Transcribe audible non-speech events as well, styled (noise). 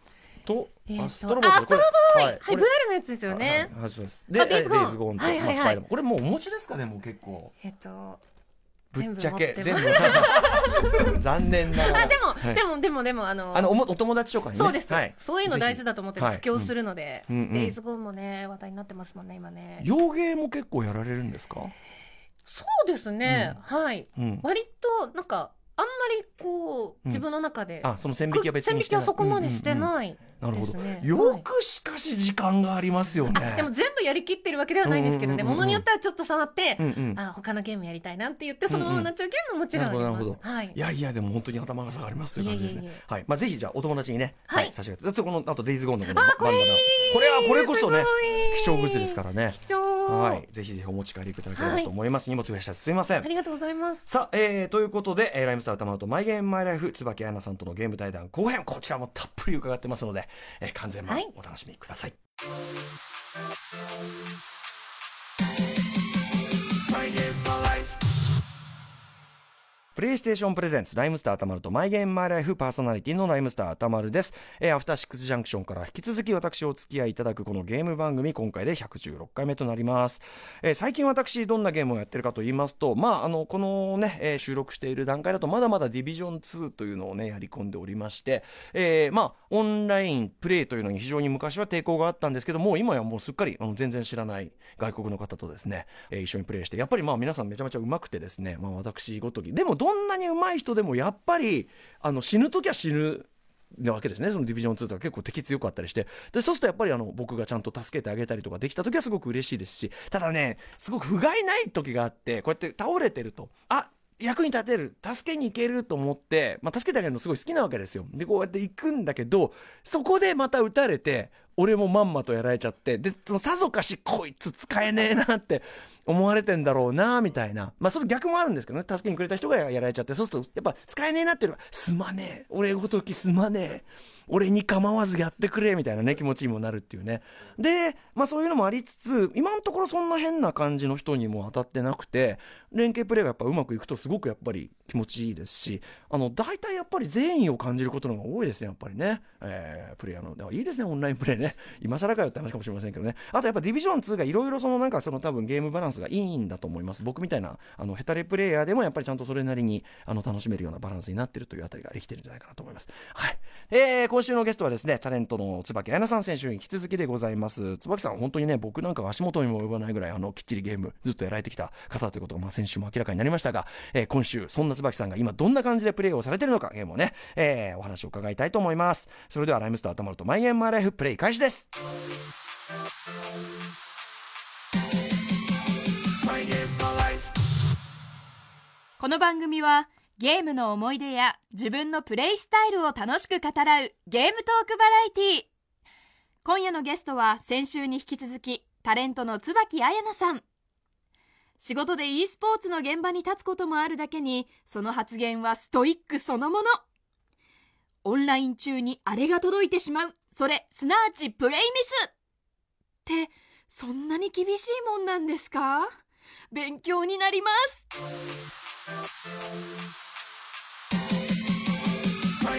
と、えーとアストロボーイ。あアストロボーイはい、これ VR のやつですよね。はいはい、そうです。あで、デイズゴーンと、はいはいはいまあスパイダーマンこれもうお持ちですか？ね、もう結構。えっと、ぶっちゃけ、全全部。(laughs) 残念ながら。あ、でも、はいでも、でも、でも、あの、あの、おもお友達とかにね。そうです、はいそういうの大事だと思って布教するので、うんうんうんデイズゴーンもね、話題になってますもんね、今ね。洋芸も結構やられるんですか？そうですね、はい。うん。割と、なんか、あんまりこう、ん自分の中で、あ、その線引きは別にしてない。線引きはそこまでしてうんうんうんないなるほどね。。よくしかし時間がありますよあね。でも全部やりきってるわけではないんですけどね、うんうんうんうんものによってはちょっと触って、うんうん。あ他のゲームやりたいなって言ってそのままなっちゃうゲームももちろんあります、なるほどなるほはいいやいや、でも本当に頭が下がりますという感じですね。はい。まあぜひじゃあお友達にね、はい差し上げて。この、あとデイズゴーンのこのバンダナ。これは、これこそね貴重グッズですからね。貴重はい。ぜひぜひお持ち帰りいただければと思います。荷物増やしたすいませんあ。りがとうございますさあ、えー、ということで、えーライムスター歌丸とマイゲームマイライフ、椿彩菜さんとのゲーム対談後編、こちらもたっぷり伺ってますので、えー完全版はいお楽しみください。プレイステーションプレゼンツ、ライムスター歌丸とマイゲームマイライフパーソナリティのライムスター歌丸です。えーアフターシックスジャンクションから引き続き私お付き合いいただくこのゲーム番組、今回で116回目となります。えー最近私どんなゲームをやってるかと言いますと、まあ、あの、このね、えー収録している段階だとまだまだディビジョン2というのをね、やり込んでおりまして、えーまあ、オンラインプレイというのに非常に昔は抵抗があったんですけども、今やもうすっかりあの全然知らない外国の方とですね、えー一緒にプレイして、やっぱりまあ皆さんめちゃめちゃ上手くてですね、まあ私ごとき、でもどんなに上手い人でもやっぱり、あの死ぬときは死ぬ。なわけですね、そのディビジョン2とか結構敵強かったりして、でそうするとやっぱりあの僕がちゃんと助けてあげたりとかできた時はすごく嬉しいですし、ただね、すごく不甲斐ない時があって、こうやって倒れてると、あ役に立てる、助けに行けると思って、まあ、助けてあげるのすごい好きなわけですよ。で、こうやって行くんだけど、そこでまた撃たれて、俺もまんまとやられちゃって、で、そのさぞかしこいつ使えねえなって (laughs) 思われてんだろうな、みたいな。まあ、その逆もあるんですけどね、助けにくれた人がやられちゃって、そうすると、やっぱ使えねえなっていうのは、すまねえ、俺ごときすまねえ、俺に構わずやってくれ、みたいなね、気持ちにもなるっていうね。で、まあそういうのもありつつ、今のところそんな変な感じの人にも当たってなくて、連携プレーがやっぱうまくいくとすごくやっぱり気持ちいいですし、あの、大体やっぱり善意を感じることの方が多いですね、やっぱりね。えー、プレイヤーの。いいですね、オンラインプレイね。(laughs) 今更かよって話かもしれませんけどね。あとやっぱディビジョン2がいろいろそのなんかその多分ゲームバランスがいいんだと思います。僕みたいな、あの、ヘタレプレイヤーでもやっぱりちゃんとそれなりに、あの、楽しめるようなバランスになってるというあたりができてるんじゃないかなと思います。はい。えー、今週のゲストはですね、タレントの椿彩菜さん選手に引き続きでございます。椿さん、本当にね、僕なんか足元にも及ばないぐらい、あの、きっちりゲームずっとやられてきた方ということが、まあ、先週も明らかになりましたが、えー今週、そんな椿さんが今どんな感じでプレイをされてるのか、ゲームをね、えー、お話を伺いたいと思います。それでは、ライムスターたまるとマイゲームマイライフプレイ開始です。この番組はゲームの思い出や自分のプレイスタイルを楽しく語らうゲームトークバラエティ。ー今夜のゲストは先週に引き続きタレントの椿彩菜さん。仕事で e スポーツの現場に立つこともあるだけにその発言はストイックそのもの。オンライン中にあれが届いてしまう。それすなわちプレイミス。ってそんなに厳しいもんなんですか？勉強になります。